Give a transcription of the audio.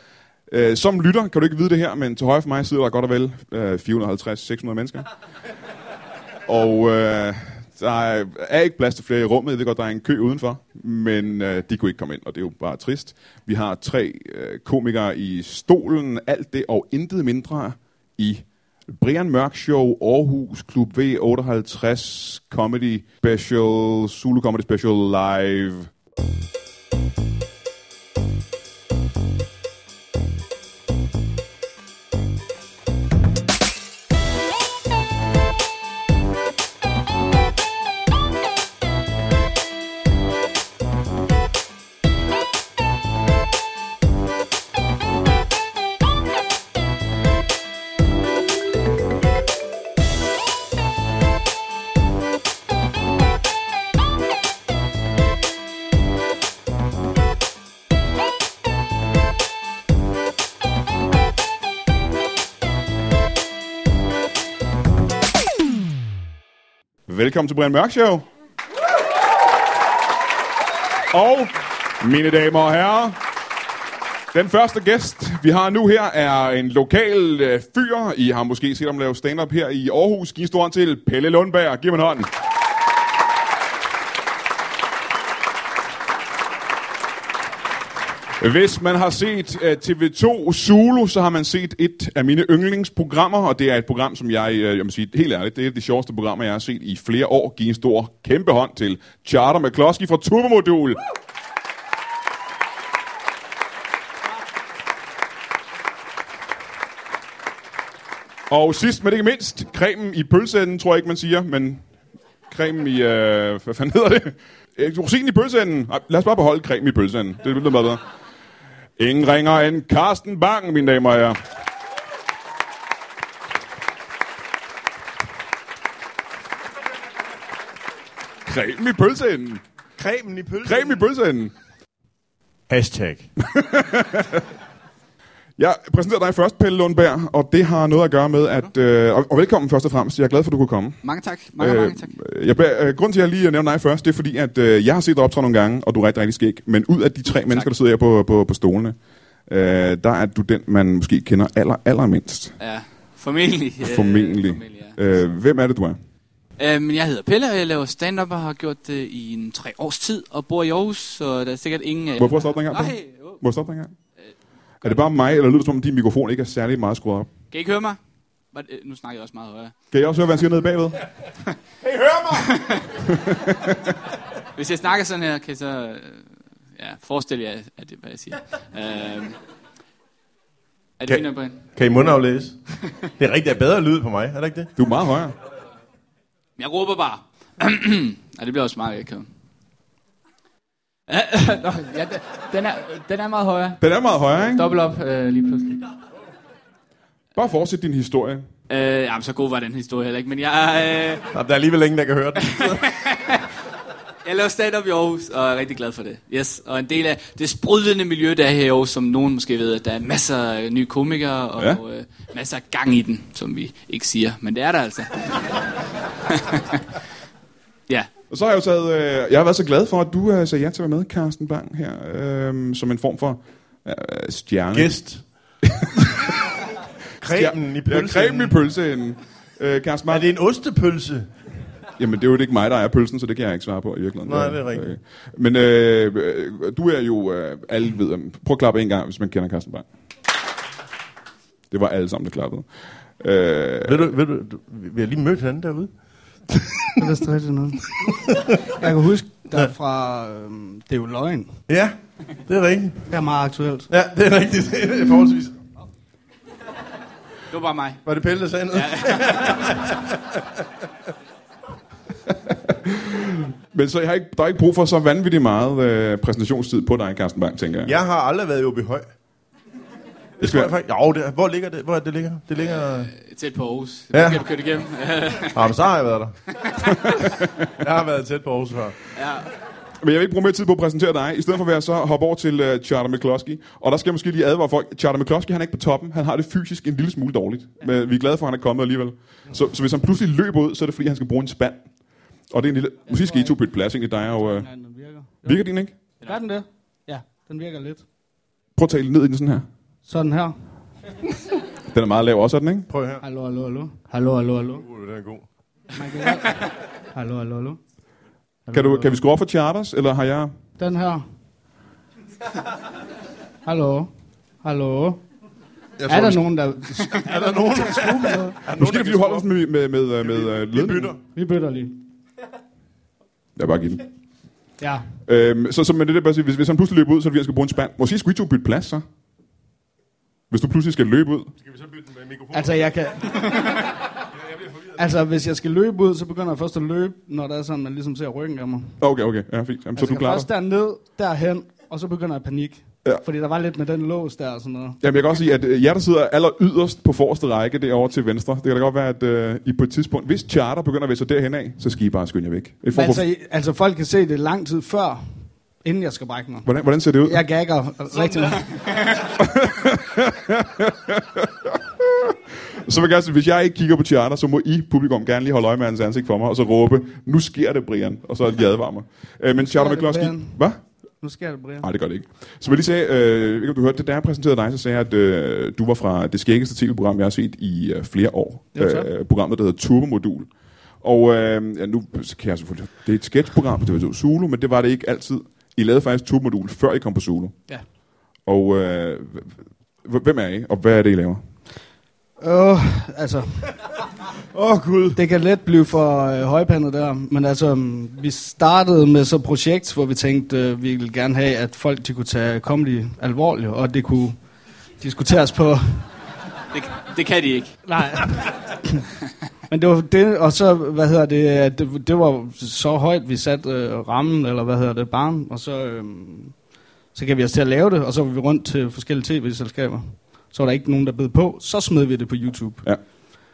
Øh, som lytter kan du ikke vide det her, men til højre for mig sidder der godt og vel øh, 450-600 mennesker. Og øh, der er ikke plads til flere i rummet. Jeg ved godt, der er en kø udenfor, men øh, de kunne ikke komme ind, og det er jo bare trist. Vi har tre øh, komikere i stolen, alt det og intet mindre i Brian Mørk Show, Aarhus, Klub V58, Comedy Special, Zulu Comedy Special Live. Velkommen til Brian Mørk Show. Og mine damer og herrer, den første gæst, vi har nu her, er en lokal øh, fyr. I har måske set ham lave stand-up her i Aarhus. Giv en stor hånd til Pelle Lundberg. Giv mig en hånd. Hvis man har set øh, TV2 Zulu, så har man set et af mine yndlingsprogrammer, og det er et program, som jeg, øh, jeg må sige helt ærligt, det er det sjoveste program, jeg har set i flere år. Giv en stor kæmpe hånd til Charter McCloskey fra Turbomodul. Og sidst, men ikke mindst, cremen i pølseenden, tror jeg ikke, man siger, men cremen i... Øh, hvad fanden hedder det? Øh, Rosinen i pølseenden. Ej, lad os bare beholde cremen i pølseenden. Det lyder meget bedre. Ingen ringer end Carsten Bang, mine damer og herrer. Cremen i pølseenden. Cremen i pølsen. Cremen i pølseenden. Hashtag. Jeg præsenterer dig først, Pelle Lundberg, og det har noget at gøre med, at... Øh, og, og velkommen først og fremmest. Jeg er glad for, at du kunne komme. Mange tak. Mange, øh, mange tak. Øh, jeg, bæ- øh, grunden til, at jeg lige nævner dig først, det er fordi, at øh, jeg har set dig optræde nogle gange, og du er rigtig, rigtig skæg. Men ud af de tre tak. mennesker, der sidder her på, på, på stolene, øh, der er du den, man måske kender aller, allermindst. Ja, formentlig. øh, Formentlig. formentlig ja. Øh, hvem er det, du er? øh, men jeg hedder Pelle, og jeg laver stand-up og har gjort det i en tre års tid, og bor i Aarhus, så der er sikkert ingen... af- Må jeg prøve at stoppe dig en gang? Pelle? Nej, Øh, åh. Må jeg stoppe dig en gang? Er det bare mig, eller lyder det som om, din mikrofon ikke er særlig meget skruet op? kan I ikke høre mig? Var det- øh, Nu snakker jeg også meget højere. Kan jeg også høre, hvad han siger nede bagved? Hvis jeg snakker sådan her, kan I så... øh, Ja, forestil jer, at det, hvad jeg siger. øh, er det Kan- fint, Brian? Kan I mundaflæse? Det er rigtig er bedre lyd på mig, er det ikke det? Du er meget højere. Jeg råber bare. og det bliver også meget akavet. Ja, nå, ja, den- den, er, den er meget højere. Den er meget højere, ikke? Dobbelt op øh, lige pludselig. Bare fortsæt din historie. Øh, jamen, så god var den historie heller ikke, men jeg, øh, Nå, Der er alligevel ingen, der kan høre det. jeg laver stand-up i Aarhus, og er rigtig glad for det. Yes, og en del af det sprudlende miljø, der er her i Aarhus, som nogen måske ved, at der er masser af nye komikere, og Ja. ja. øh, masser af gang i den, som vi ikke siger, men det er der altså. ja, Og så har jeg jo taget, øh, jeg har været så glad for, at du øh, sagde ja til at være med, Carsten Bang, her, øh, som en form for øh, stjerne. Gæst. Cremen i pølsen. Ja, cremen i pølseenden. Øh, Carsten Er Bang. det en ostepølse? Jamen, det er jo ikke mig, der er pølsen, så det kan jeg ikke svare på i virkeligheden. Nej, det er rigtigt. Øh, Men øh, øh, du er jo, øh, alle ved, om- prøv at klappe en gang, hvis man kender Carsten Bang. Det var alle sammen, der klappede. Øh, Ved du, ved du, du vi har lige mødt hinanden derude. Det er vist rigtigt noget. Jeg kan huske, der fra... Øhm, det er jo løgn. Ja, det er rigtigt. Det er meget aktuelt. Ja, det er rigtigt. Det er forholdsvis. det var bare mig. Var det Pelle, der sagde noget? Ja. men så jeg har ikke, der er ikke brug for så vanvittigt meget øh, præsentationstid på dig, Carsten Bang, tænker jeg. Jeg har aldrig været i Åby Høj. det Tror skal, jeg faktisk- Jo, det, hvor ligger det? Hvor er det, det ligger? Det ligger... Tæt på Aarhus. Ja. Ja. Kan du køre det igennem? Ah, men så har jeg været der. jeg har været tæt på Aarhus før. ja. Men jeg vil ikke bruge mere tid på at præsentere dig. I stedet for vil jeg så hoppe over til uh, Charter McCloskey. Og der skal jeg måske lige advare folk. Charter McCloskey, han er ikke på toppen. Han har det fysisk en lille smule dårligt. Men vi er glade for, at han er kommet alligevel. Så, så hvis han pludselig løber ud, så er det fordi, han skal bruge en spand. Og det er en lille... Måske skal I tror to bytte plads, egentlig dig og... Øh, Nej, den virker. Jo. virker din ikke? Gør den det? Ja, den virker lidt. Prøv at tale ned i den sådan her. Sådan her. Den er meget lav også, er den ikke? Prøv her. Hallo, hallo, hallo. Hallo, hallo, hallo. Uh, den er god. Man kan godt... hallo, hallo, hallo. Kan, du, kan vi skrue op for charters, eller har jeg... Den her. Hallo. Hallo. Jeg er vi der skal- nogen, der... Er der nogen? Er der Måske er det, der fordi kan du holder os skrue med, med, med, øh, med øh, op? Vi ledningen. bytter. Vi bytter lige. Jeg vil bare give den. Ja. Øhm, så, så med det der, bare sige, hvis, hvis han pludselig løber ud, så er det, fordi, han skal bruge en spand. Måske skulle I to bytte plads, så? Hvis du pludselig skal løbe ud. Skal vi så bytte den med mikrofonen? Altså, jeg kan... Altså, hvis jeg skal løbe ud, så begynder jeg først at løbe, når der er sådan, man ligesom ser ryggen af mig. Okay, okay. Ja, fint. Jamen, Altså, så du jeg klarer først dig. derned, derhen, og så begynder jeg at panik. Ja. Fordi der var lidt med den lås der og sådan noget. Jamen, jeg kan også sige, at øh, jer, der sidder aller yderst på forreste række derovre til venstre, det kan da godt være, at øh, I på et tidspunkt, hvis charter begynder at vælge sig derhen af, så skal I bare skynde jer væk. Et Men form altså, for, I- altså, folk kan se det lang tid før, inden jeg skal brække mig. hvordan, hvordan ser det ud? Jeg gagger rigtig meget. Så vil jeg gerne sige, hvis jeg ikke kigger på charter, så må I, publikum, gerne lige holde øje med hans ansigt for mig, og så råbe, nu sker det, Brian, og så de advarer mig. Øh, men charter, man sker kan det, også give... Brian. Hvad? Nu sker det, Brian. Nej, det gør det ikke. Som jeg lige sagde, øh, ikke om du hørte det, da jeg præsenterede dig, så sagde jeg, at øh, du var fra det skæggeste tv-program, jeg har set i øh, flere år. Øh, Jo, tak. programmet, der hedder Turbomodul. Og øh, ja, nu kan jeg selvfølgelig... Det er et sketchprogram på TV2 Zulu, men det var det ikke altid. I lavede faktisk Turbomodul, før I kom på Zulu. Ja. Og øh, h- hvem er I, og hvad er det, I laver? Åh, oh, altså... Åh, oh, Gud. Det kan let blive for øh, højpandet der, men altså, mm, vi startede med så et projekt, hvor vi tænkte, øh, vi ville gerne have, at folk de kunne tage comedy alvorligt, og det kunne diskuteres på... Det, det kan de ikke. Nej. men det var det, og så, hvad hedder det, at det, det var så højt, vi satte øh, rammen, eller hvad hedder det, barn, og så, øh, så gav vi os til at lave det, og så var vi rundt til forskellige tv-selskaber. Så var der ikke nogen, der bed på, så smed vi det på YouTube. Ja.